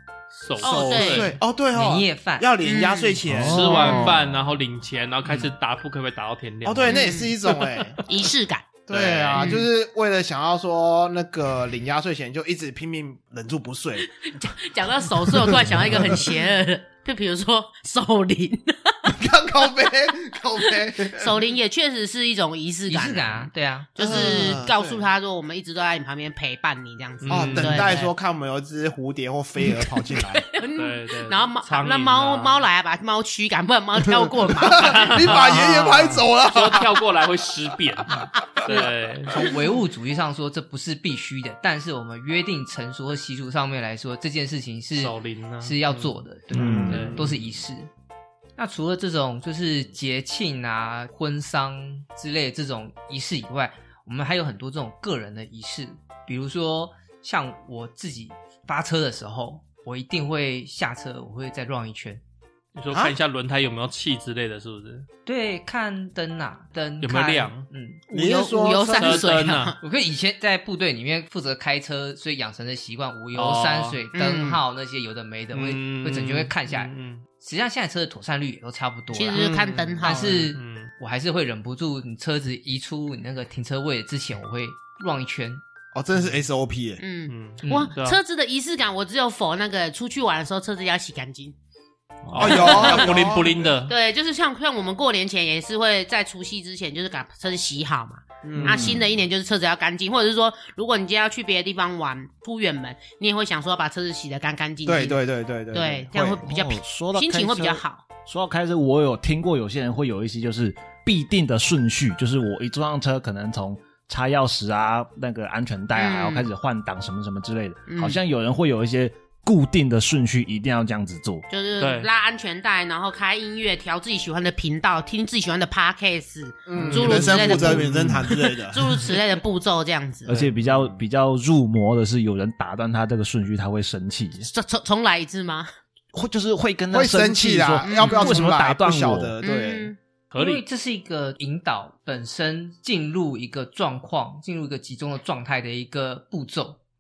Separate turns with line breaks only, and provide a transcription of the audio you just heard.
手
哦对
对哦对哦
年，夜饭，
要领压岁钱
嗯
吃完饭然后领钱，然后开始打扑克牌打到天亮。
哦，对，那也是一种哎。
仪式感，
对啊，
对
就是为了想要说那个领压岁钱，就一直拼命忍住不睡。
讲到手术，我突然想到一个很邪恶的，就比如说手铃，
刚靠背，靠背，
手铃也确实是一种仪式
仪
感、
式感啊，对啊，
就是
嗯
告诉他说我们一直都在你旁边陪伴你这样子。
哦，
嗯
等
对
待
对
说看我们有一只蝴蝶或飞蛾跑进 来，
对对。
然后猫
苍蝇啊
那猫猫来啊，把猫驱赶，不然猫啊跳过很麻烦。
你把爷爷拍走了。
说跳过 来会尸变。 对，
从唯物主义上说，这不是必须的，但是我们约定成熟和习俗上面来说，这件事情是
守灵啊
是要做的，对，
嗯
对
对
都是仪式。那除了这种就是节庆啊、婚丧之类这种仪式以外，我们还有很多这种个人的仪式，比如说像我自己发车的时候，我一定会下车，我会再绕一圈，
你说看一下轮胎有没有气之类的，是不是？
对，看灯啊，灯
有没有
看
亮？
嗯，
五
你
游
是说
五游山
车
水
灯
啊，
啊，
我跟以前在部队里面负责开车，所以养成的习惯，五油、
哦
山水、灯
嗯
号那些有的没的，啊 会
嗯
会整天会看下来。
嗯
实际上现在车的妥善率也都差不 多
其实
啦，
就是看灯号。啊
但是
嗯嗯
我还是会忍不住，你车子移出你那个停车位之前，我会绕一圈。
哦，真的是 SOP 哎、
嗯，
嗯，
嗯
哇
对，啊
车子的仪式感，我只有否那个出去玩的时候，车子要洗干净。
哦有
要
有
布灵布灵的，
对，就是像像我们过年前也是会在除夕之前，就是把车子洗好嘛。
嗯
啊，新的一年就是车子要干净，或者是说，如果你今天要去别的地方玩，出远门，你也会想说把车子洗得干干净净。
对对对对对
对，这样会
会
比较平
哦说到
心情
开
会比较
车
好。
说到开车，我有听过有些人会有一些就是必定的顺序，就是我一坐上车，可能从插钥匙啊、那个安全带啊，
嗯
然后开始换挡什么什么之类的，
嗯
好像有人会有一些固定的顺序，一定要这样子做。
就是
对
拉安全带，然后开音乐，调自己喜欢的频道，听自己喜欢的 podcast，
嗯
诸如
人
此类
生负责
的嗯
人生谈之类的。
诸如此类的步骤这样 子
而。且比较比较入魔的是，有人打断他这个顺序，他会生气，
重重重来一次吗？
会就是会跟他
会生
气
气啦，
说
要不要
为什么
重来
打断
不晓
我？
得，呃对，
嗯，
合
因为
理。
这是一个引导本身进入一个状况、进入一个集中的状态的一个步骤，